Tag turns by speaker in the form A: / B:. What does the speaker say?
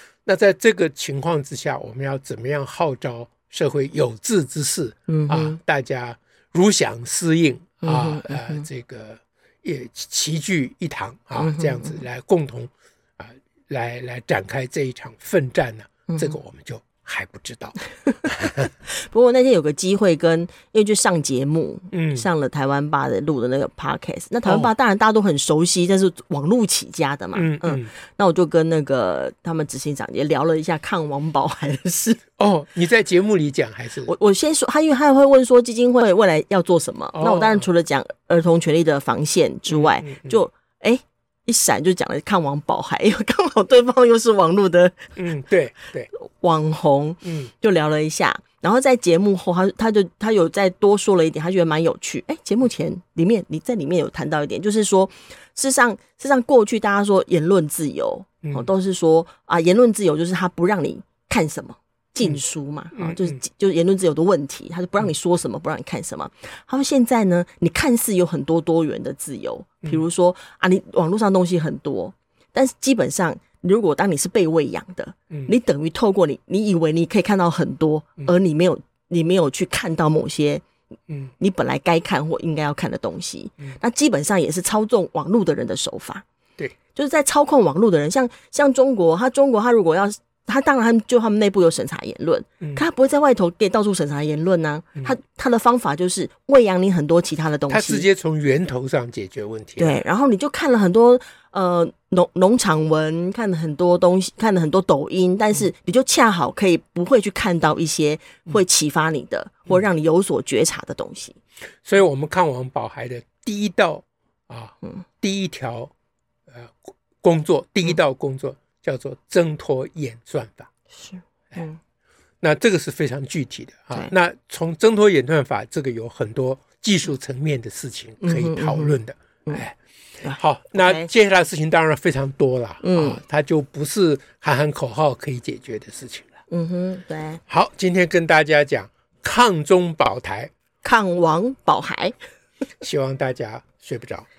A: 那在这个情况之下，我们要怎么样号召社会有志之士
B: 嗯
A: 啊，大家如享思应啊
B: 嗯哼，嗯
A: 呃，这个也齐聚一堂
B: 嗯
A: 啊
B: 哼，
A: 这样子来共同啊，来来展开这一场奋战呢、
B: 嗯
A: 这个我们就还不知道。
B: 不过那天有个机会跟，因为就上节目，
A: 嗯
B: 上了台湾爸的录的那个 podcast。那台湾
A: 哦
B: 爸当然大家都很熟悉，但是网络起家的嘛。
A: 嗯嗯，
B: 那我就跟那个他们执行长也聊了一下抗王保海的事。
A: 哦，你在节目里讲还是
B: 我我先说，他因为他会问说基金会未来要做什么。
A: 哦
B: 那我当然除了讲儿童权利的防线之外，
A: 嗯嗯嗯
B: 就哎、一闪就讲了看王宝海，因为刚好对方又是网络的
A: 嗯，对对，
B: 网红，
A: 嗯
B: 就聊了一下。然后在节目后，他他就他有再多说了一点，他觉得蛮有趣。哎，节目前里面你在里面有谈到一点，就是说，事实上事实上过去大家说言论自由，
A: 嗯
B: 哦，都是说啊，言论自由就是他不让你看什么禁书嘛，
A: 嗯
B: 啊，就是
A: 嗯
B: 就是言论自由的问题，他就不让你说什么，不让你看什么。他说现在呢，你看似有很多多元的自由，
A: 嗯
B: 比如说啊，你网络上东西很多，但是基本上如果当你是被喂养的，
A: 嗯
B: 你等于透过你，你以为你可以看到很多，而你没有你没有去看到某些
A: 嗯
B: 你本来该看或应该要看的东西
A: 嗯，
B: 那基本上也是操纵网络的人的手法。
A: 对，
B: 就是在操控网络的人，像像中国，他中国他如果要他当然他们就他们内部有审查言论，
A: 嗯
B: 可他不会在外头给到处审查言论呐、
A: 嗯
B: 他他的方法就是喂养你很多其他的东西，
A: 他直接从源头上解决问题。，
B: 对，然后你就看了很多呃农农场文，看了很多东西，看了很多抖音，但是你就恰好可以不会去看到一些会启发你的、或让你有所觉察的东西。
A: 所以我们看王宝海的第一道啊
B: 嗯，
A: 第一条呃工作，第一道工作叫做挣脱演算法。
B: 是，嗯，
A: 那这个是非常具体的啊
B: 对。
A: 那从挣脱演算法，这个有很多技术层面的事情可以讨论
B: 嗯
A: 的。
B: 嗯哼嗯哼
A: 哎
B: 嗯，
A: 好，那接下来的事情当然非常多了，
B: 嗯
A: 啊，它就不是喊喊口号可以解决的事情了。
B: 嗯哼，对，
A: 好，今天跟大家讲抗中保台，
B: 抗王保孩，
A: 希望大家睡不着，